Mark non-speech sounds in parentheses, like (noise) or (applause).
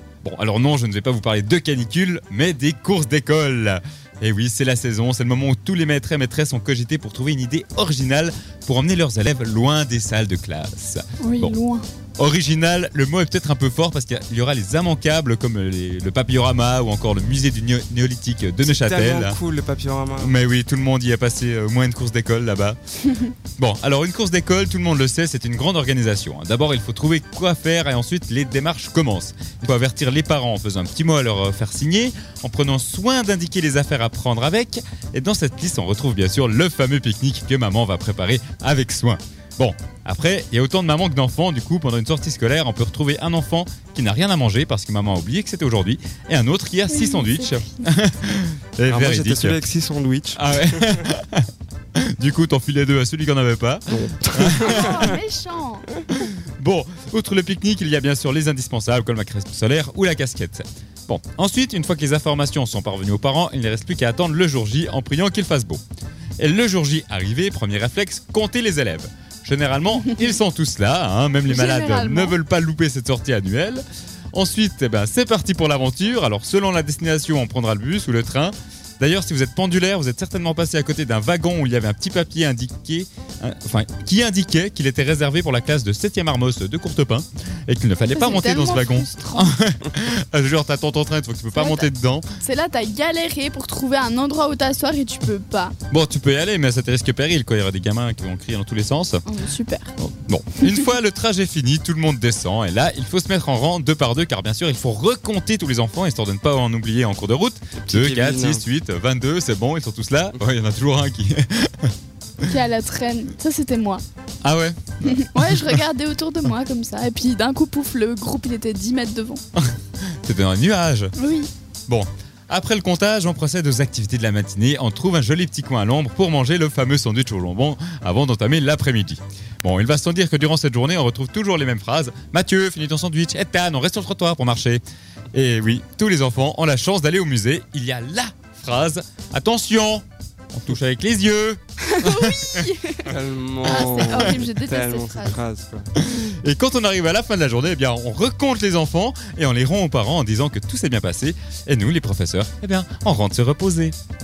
Bon, alors non, je ne vais pas vous parler de canicule, mais des courses d'école. Et oui, c'est la saison, c'est le moment où tous les maîtres et maîtresses ont cogité pour trouver une idée originale pour emmener leurs élèves loin des salles de classe. Oui, Bon. loin. Original, le mot est peut-être un peu fort parce qu'il y aura les immanquables comme les- le papyrorama ou encore le musée du Néo- néolithique de Neuchâtel. Tellement cool le papyrama. Mais oui, tout le monde y a passé euh, au moins une course d'école (laughs) là-bas. bon, alors une course d'école, tout le monde le sait, c'est une grande organisation. hein. D'abord, il faut trouver quoi faire et ensuite les démarches commencent. Il faut avertir les parents en faisant un petit mot à leur euh, faire signer, en prenant soin d'indiquer les affaires à prendre avec. Et dans cette liste, on retrouve bien sûr le fameux pique-nique que maman va préparer avec soin. Bon, après, il y a autant de mamans que d'enfants. Du coup, pendant une sortie scolaire, on peut retrouver un enfant qui n'a rien à manger parce que maman a oublié que c'était aujourd'hui, et un autre qui a Ah, six Oui, sandwichs. c'est (laughs) Et Alors moi j'étais véridique. celui avec 6 sandwichs. Ah ouais (laughs) Du coup, t'en filais deux à celui qui en avait pas. Oh, méchant Bon, outre le pique-nique, il y a bien sûr les indispensables comme la crème solaire ou la casquette. Bon, ensuite, une fois que les informations sont parvenues aux parents, il ne reste plus qu'à attendre le jour J en priant qu'il fasse beau. Et le jour J arrivé, premier réflexe, compter les élèves. Généralement, ils sont tous là, hein, même les malades Généralement. ne veulent pas louper cette sortie annuelle. Ensuite, eh ben, c'est parti pour l'aventure. Alors, selon la destination, on prendra le bus ou le train. D'ailleurs, si vous êtes pendulaire, vous êtes certainement passé à côté d'un wagon où il y avait un petit papier indiqué, hein, enfin, qui indiquait qu'il était réservé pour la classe de 7e Armos de Courtepin et qu'il ne fallait Ça, pas c'est monter dans ce tellement wagon. frustrant. Ah, Genre, t'attends ton train, il faut que tu peux pas Ouais, monter dedans. C'est là, t'as galéré pour trouver un endroit où t'asseoir et tu peux pas. Bon, tu peux y aller, mais ça te risque péril quand il y aura des gamins qui vont crier dans tous les sens. Oh, super. Bon, Bon, (laughs) une fois le trajet fini, tout le monde descend et là, il faut se mettre en rang deux par deux car bien sûr, il faut recompter tous les enfants histoire de ne pas en oublier en cours de route. 2, Kevin, 4, hein. 6, 8, 22, c'est bon, ils sont tous là. Ouais, Il y en a toujours un qui. Qui est à la traîne. Ça, (laughs) c'était moi. Ah ouais Ouais, je regardais autour de moi comme ça. Et puis d'un coup, pouf, le groupe, il était 10 mètres devant. C'était dans un nuage. Oui. Après le comptage, on procède aux activités de la matinée. On trouve un joli petit coin à l'ombre pour manger le fameux sandwich au jambon avant d'entamer l'après-midi. Bon, il va sans dire que durant cette journée, on retrouve toujours les mêmes phrases. Mathieu, finis ton sandwich. Ethan, on reste sur le trottoir pour marcher. Et oui, tous les enfants ont la chance d'aller au musée. Il y a la phrase. Attention, on touche avec les yeux. Tellement. Ah, c'est horrible, je déteste Tellement cette cette phrase. quoi. Et quand on arrive à la fin de la journée, eh bien, on recompte les enfants et on les rend aux parents en disant que tout s'est bien passé. Et nous, les professeurs, eh bien, on rentre se reposer.